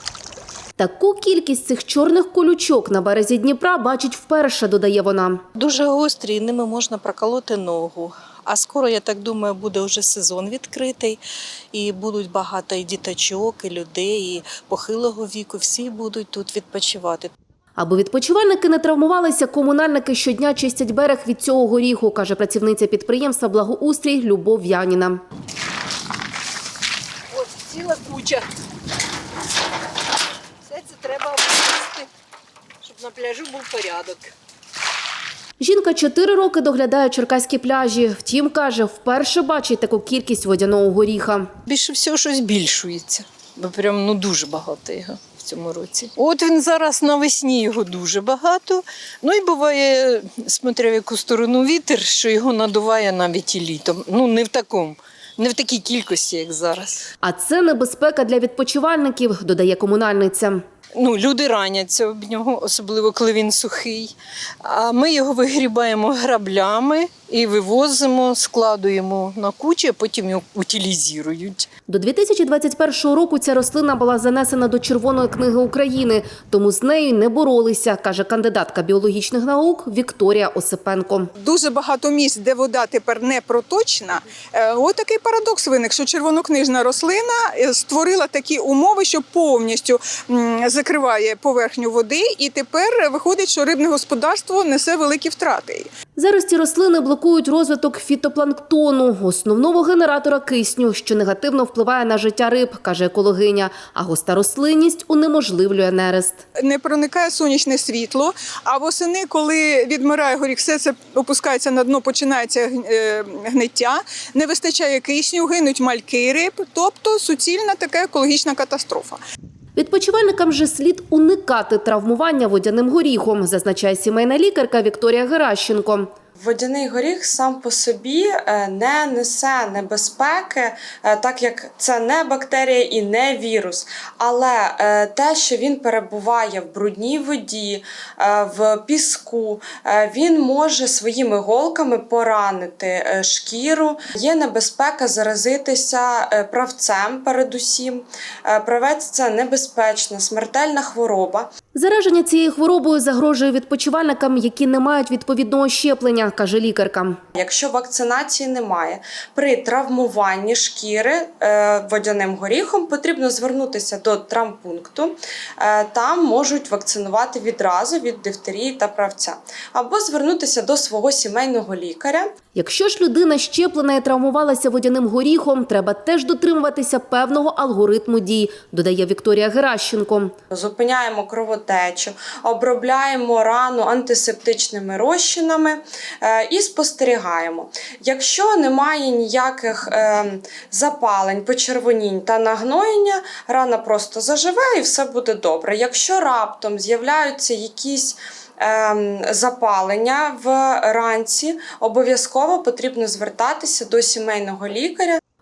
Таку кількість цих чорних колючок на березі Дніпра бачить вперше, додає вона. Дуже гострі, ними можна проколоти ногу. А скоро, я так думаю, буде вже сезон відкритий, і будуть багато і діточок, і людей, і похилого віку. Всі будуть тут відпочивати. Аби відпочивальники не травмувалися, комунальники щодня чистять берег від цього горіху, каже працівниця підприємства Благоустрій Любов Яніна. Ось ціла куча. Все це треба винести, щоб на пляжу був порядок. Жінка чотири роки доглядає черкаські пляжі. Втім, каже, вперше бачить таку кількість водяного горіха. Більше всього щось збільшується. Бо прям ну дуже багато його в цьому році. От він зараз навесні його дуже багато. Ну і буває, смотря в яку сторону вітер, що його надуває навіть і літом. Ну не в такому, не в такій кількості, як зараз. А це небезпека для відпочивальників, додає комунальниця. Ну, люди раняться об нього, особливо коли він сухий. А ми його вигрібаємо граблями і вивозимо, складуємо на кучі, а потім його утилізують. До 2021 року ця рослина була занесена до Червоної книги України, тому з нею не боролися, каже кандидатка біологічних наук Вікторія Осипенко. Дуже багато місць, де вода тепер не проточна. Е, Ось такий парадокс виник, що червонокнижна рослина е, створила такі умови, що повністю закриває поверхню води, і тепер виходить, що рибне господарство несе великі втрати. Зарості рослини блокують розвиток фітопланктону, основного генератора кисню, що негативно впливає на життя риб, каже екологиня. А густа рослинність унеможливлює нерест. Не проникає сонячне світло. А восени, коли відмирає горіх, все це опускається на дно, починається е, гниття, не вистачає кисню, гинуть мальки риб, тобто суцільна така екологічна катастрофа. Відпочивальникам же слід уникати травмування водяним горіхом, зазначає сімейна лікарка Вікторія Геращенко. Водяний горіх сам по собі е, не несе небезпеки, е, так як це не бактерія і не вірус. Але е, те, що він перебуває в брудній воді, в піску, він може своїми голками поранити шкіру. Є небезпека заразитися правцем, передусім. Правець це небезпечна, смертельна хвороба. Зараження цією хворобою загрожує відпочивальникам, які не мають відповідного щеплення, каже лікарка. Якщо вакцинації немає, при травмуванні шкіри е, водяним горіхом потрібно звернутися до травмпункту. Е, Там можуть вакцинувати відразу від дифтерії та правця, або звернутися до свого сімейного лікаря. Якщо ж людина щеплена і травмувалася водяним горіхом, треба теж дотримуватися певного алгоритму дій, додає Вікторія Геращенко. Зупиняємо кровотечу, обробляємо рану антисептичними розчинами е, і спостерігаємо. Якщо немає ніяких е, запалень, почервонінь та нагноєння, рана просто заживе і все буде добре. Якщо раптом з'являються якісь ем, Запалення в ранці обов'язково потрібно звертатися до сімейного лікаря.